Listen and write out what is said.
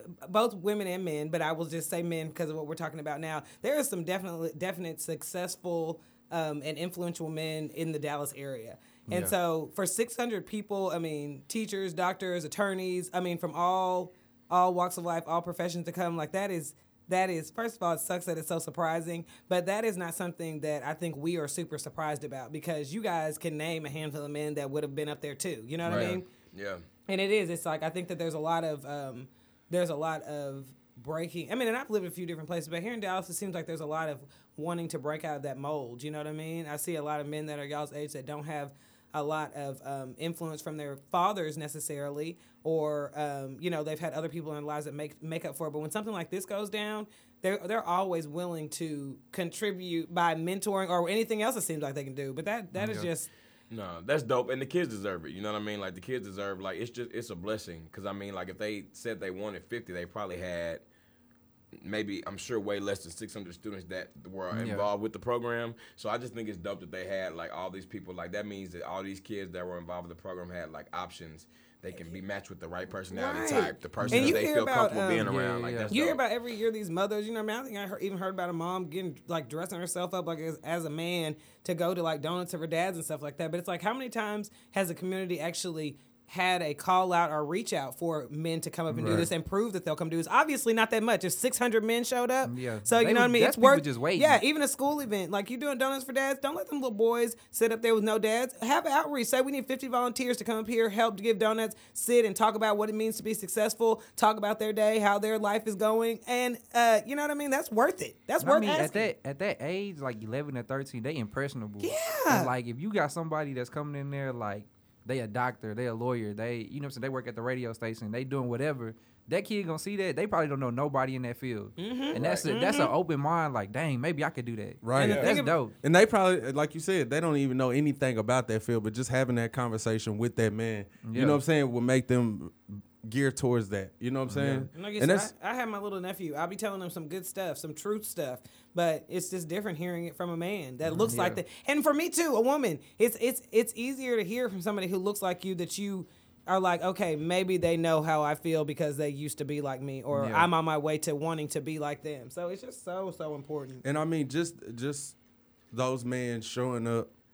both women and men, but I will just say men because of what we're talking about now. There are some definite, definite successful um, and influential men in the Dallas area. And so for 600 people, I mean, teachers, doctors, attorneys, I mean, from all all walks of life, all professions to come, like that is that is first of all, it sucks that it's so surprising, but that is not something that I think we are super surprised about because you guys can name a handful of men that would have been up there too. You know what I mean? Yeah. and it is it's like i think that there's a lot of um, there's a lot of breaking i mean and i've lived in a few different places but here in dallas it seems like there's a lot of wanting to break out of that mold you know what i mean i see a lot of men that are y'all's age that don't have a lot of um, influence from their fathers necessarily or um, you know they've had other people in their lives that make make up for it but when something like this goes down they're, they're always willing to contribute by mentoring or anything else it seems like they can do but that that is just No, that's dope, and the kids deserve it. You know what I mean? Like the kids deserve like it's just it's a blessing because I mean like if they said they wanted fifty, they probably had maybe I'm sure way less than 600 students that were involved with the program. So I just think it's dope that they had like all these people. Like that means that all these kids that were involved with the program had like options. They can be matched with the right personality Right. type, the person And that you they hear feel about, comfortable um, being Yeah, around. yeah, Like yeah. that's You hear dope. about every year these mothers, you know, I, mean, I think I heard, even heard about a mom getting like dressing herself up like as, as a man to go to like donuts to her dad's and stuff like that. But it's like, how many times has the community actually had a call out or reach out for men to come up and do this and prove that they'll come do this? Obviously, not that much. If 600 men showed up, Yeah. So you They know what I was- mean? that's It's worth people just waiting. Yeah, even a school event like you doing donuts for dads. Don't let them little boys sit up there with no dads. Have outreach. Say we need 50 volunteers to come up here, help to give donuts, sit and talk about what it means to be successful, talk about their day, how their life is going, and uh, you know what I mean. That's worth it. That's I worth mean, at asking. that at that age, like eleven or thirteen, they impressionable. Yeah. like if you got somebody that's coming in there, like they a doctor, they a lawyer, they you know what I'm saying, they work at the radio station, they doing whatever. That kid gonna see that they probably don't know nobody in that field, and that's a, that's an open mind. Like, dang, maybe I could do that. Mm-hmm. And Right. the that's thing ab- dope. And they probably, like you said, they don't even know anything about that field, but just having that conversation with that man, Yeah. you know what I'm saying, will make them gear towards that. You know what I'm saying? And like I And said, that's I, I have my little nephew. I'll be telling him some good stuff, some truth stuff. But it's just different hearing it from a man that looks like Yeah. that. And for me too, a woman, it's it's it's easier to hear from somebody who looks like you that you are like, okay, maybe they know how I feel because they used to be like me, or Yeah. I'm on my way to wanting to be like them. So it's just so so important. and I mean just just those men showing up